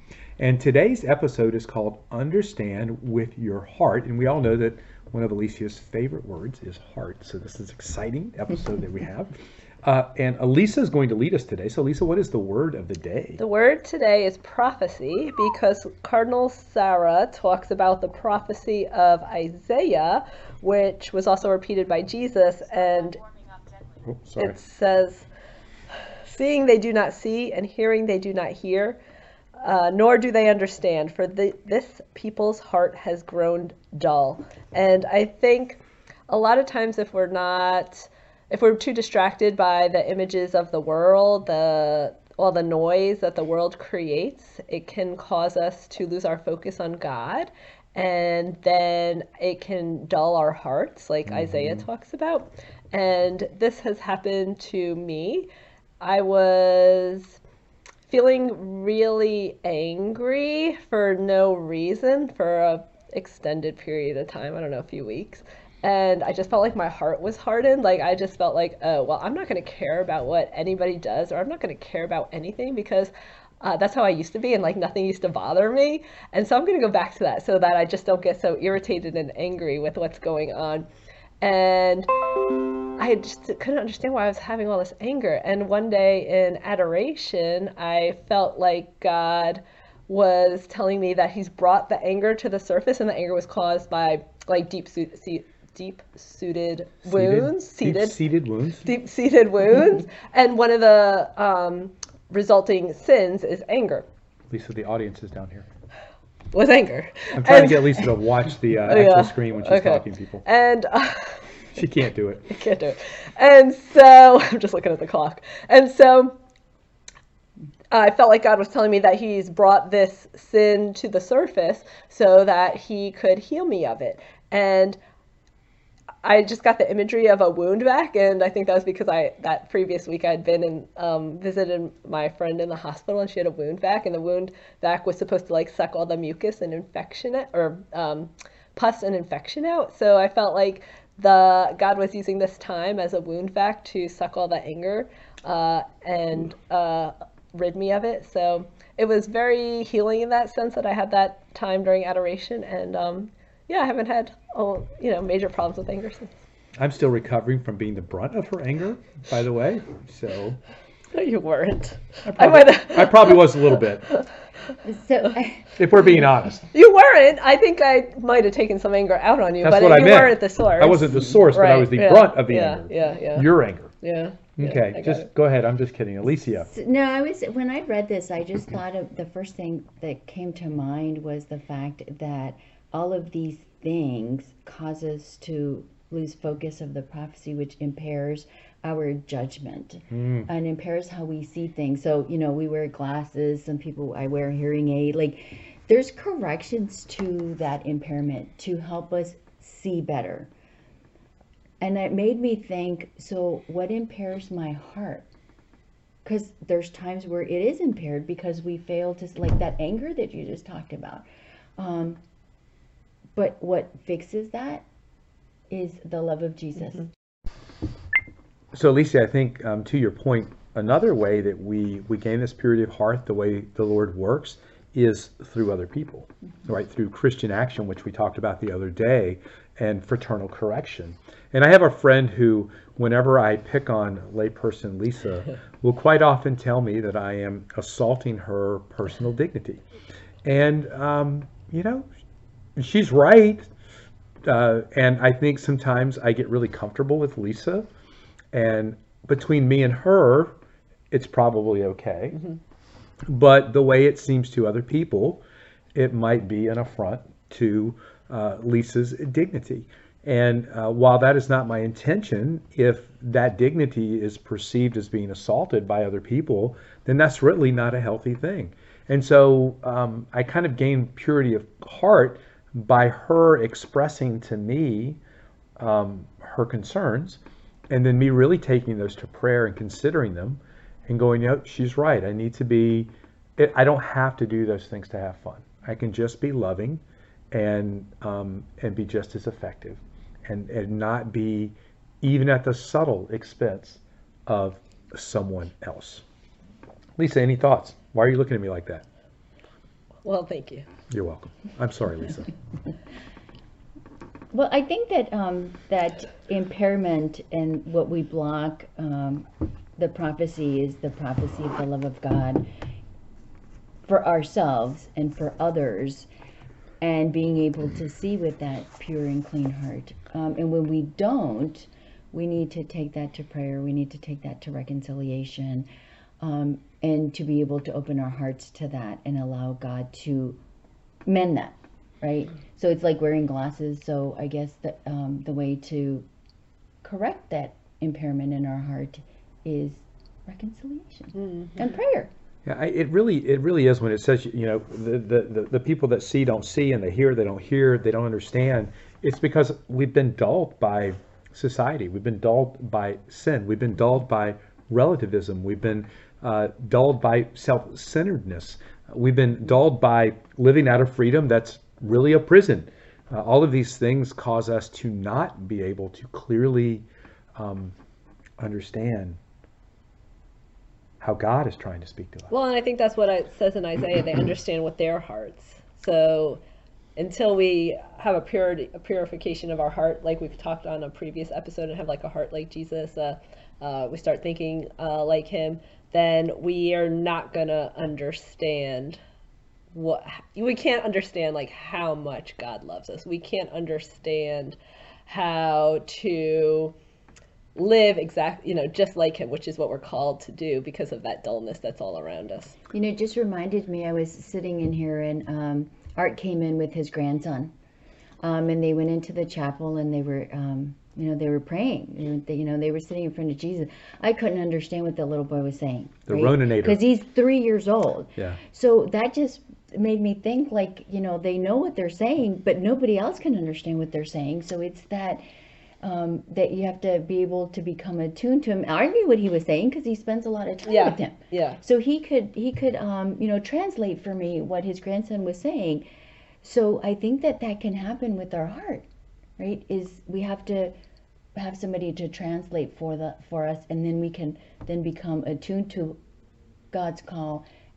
And today's episode is called Understand with Your Heart. And we all know that one of Alicia's favorite words is heart. So this is exciting episode that we have. Uh, and Elisa is going to lead us today. So, Elisa, what is the word of the day? The word today is prophecy because Cardinal Sarah talks about the prophecy of Isaiah, which was also repeated by Jesus, and Oh, it says, Seeing they do not see, and hearing they do not hear, uh, nor do they understand, for the, this people's heart has grown dull. And I think a lot of times, if we're not, if we're too distracted by the images of the world, the all the noise that the world creates, it can cause us to lose our focus on God. And then it can dull our hearts, like mm-hmm. Isaiah talks about. And this has happened to me. I was feeling really angry for no reason for a extended period of time i don't know a few weeks and i just felt like my heart was hardened. Like i just felt like oh well i'm not going to care about what anybody does or i'm not going to care about anything because uh, that's how i used to be and like nothing used to bother me. And so i'm going to go back to that so that i just don't get so irritated and angry with what's going on. And I just couldn't understand why I was having all this anger. And one day in adoration, I felt like God was telling me that He's brought the anger to the surface, and the anger was caused by like deep deep suited wounds, seated, Seated wounds. deep seated wounds, and one of the um, resulting sins is anger. Lisa, the audience is down here. Was anger. I'm trying And- to get Lisa to watch the uh, Oh, yeah. actual screen when she's Okay. talking to people. And. Uh, She can't do it. I can't do it. And so I'm just looking at the clock. And so I felt like God was telling me that He's brought this sin to the surface so that He could heal me of it. And I just got the imagery of a wound vac, and I think that was because I that previous week I'd been and um, visited my friend in the hospital, and she had a wound vac, and the wound vac was supposed to like suck all the mucus and infection it, or um, pus and infection out. So I felt like the God was using this time as a wound vac to suck all the anger uh, and uh, rid me of it. So it was very healing in that sense that I had that time during adoration, and um, yeah, I haven't had all you know major problems with anger since. I'm still recovering from being the brunt of her anger, by the way. So No, you weren't. I, probably, might have- I probably was a little bit, So, if we're being honest. you weren't. I think I might have taken some anger out on you, That's but what I you meant. weren't the source. I wasn't the source, but I was the yeah, brunt of the yeah, anger. Yeah, yeah, Your anger. yeah. yeah, Okay, got just it. go ahead. I'm just kidding. Alicia. no, I was, when I read this, I just thought of, the first thing that came to mind was the fact that all of these things cause us to lose focus of the prophecy, which impairs our judgment and impairs how we see things. So, you know, we wear glasses, some people, I wear a hearing aid. Like, there's corrections to that impairment to help us see better. And it made me think so, what impairs my heart? Because there's times where it is impaired because we fail to, like that anger that you just talked about. Um, but what fixes that is the love of Jesus. So, Lisa, I think um, to your point, another way that we, we gain this purity of heart, the way the Lord works, is through other people, right? Through Christian action, which we talked about the other day, and fraternal correction. And I have a friend who, whenever I pick on layperson Lisa, will quite often tell me that I am assaulting her personal dignity. And, um, you know, she's right. Uh, and I think sometimes I get really comfortable with Lisa. And between me and her, it's probably okay. But the way it seems to other people, it might be an affront to uh, Lisa's dignity. And uh, while that is not my intention, if that dignity is perceived as being assaulted by other people, then that's really not a healthy thing. And so um, I kind of gained purity of heart by her expressing to me um, her concerns and then me really taking those to prayer and considering them and going, you know, she's right. I need to be, I don't have to do those things to have fun. I can just be loving and, um, and be just as effective and, and not be even at the subtle expense of someone else. Lisa, any thoughts? Why are you looking at me like that? Well, thank you. You're welcome. I'm sorry, Lisa. Well, I think that um, that impairment and what we block um, the prophecy is the prophecy of the love of God for ourselves and for others, and being able to see with that pure and clean heart. Um, and when we don't, we need to take that to prayer. We need to take that to reconciliation, um, and to be able to open our hearts to that and allow God to mend that right? So it's like wearing glasses. So I guess the um, the way to correct that impairment in our heart is reconciliation and prayer. Yeah, I, it really, it really is when it says, you know, the, the, the, the people that see don't see and they hear, they don't hear, they don't understand. It's because we've been dulled by society. We've been dulled by sin. We've been dulled by relativism. We've been uh, dulled by self-centeredness. We've been dulled by living out of freedom that's really a prison. Uh, all of these things cause us to not be able to clearly um, understand how God is trying to speak to us. Well, and I think that's what it says in Isaiah. They understand with their hearts. So until we have a purity, a purification of our heart, like we've talked on a previous episode, and have like a heart like Jesus, uh, uh, we start thinking uh, like Him, then we are not gonna understand what we can't understand like how much God loves us. We can't understand how to live exactly, you know, just like him, which is what we're called to do because of that dullness that's all around us. You know, just reminded me. I was sitting in here, and um, Art came in with his grandson, um, and they went into the chapel, and they were. Um, you know, they were praying. They, you know, they were sitting in front of Jesus. I couldn't understand what the little boy was saying. The Roninator. Because he's three years old. Yeah. So that just made me think like, you know, they know what they're saying, but nobody else can understand what they're saying. So it's that um, that you have to be able to become attuned to him. I knew what he was saying because he spends a lot of time Yeah. with him. Yeah. So he could he could um, you know translate for me what his grandson was saying. So I think that that can happen with our heart, right? Is we have to have somebody to translate for the for us, and then we can then become attuned to God's call,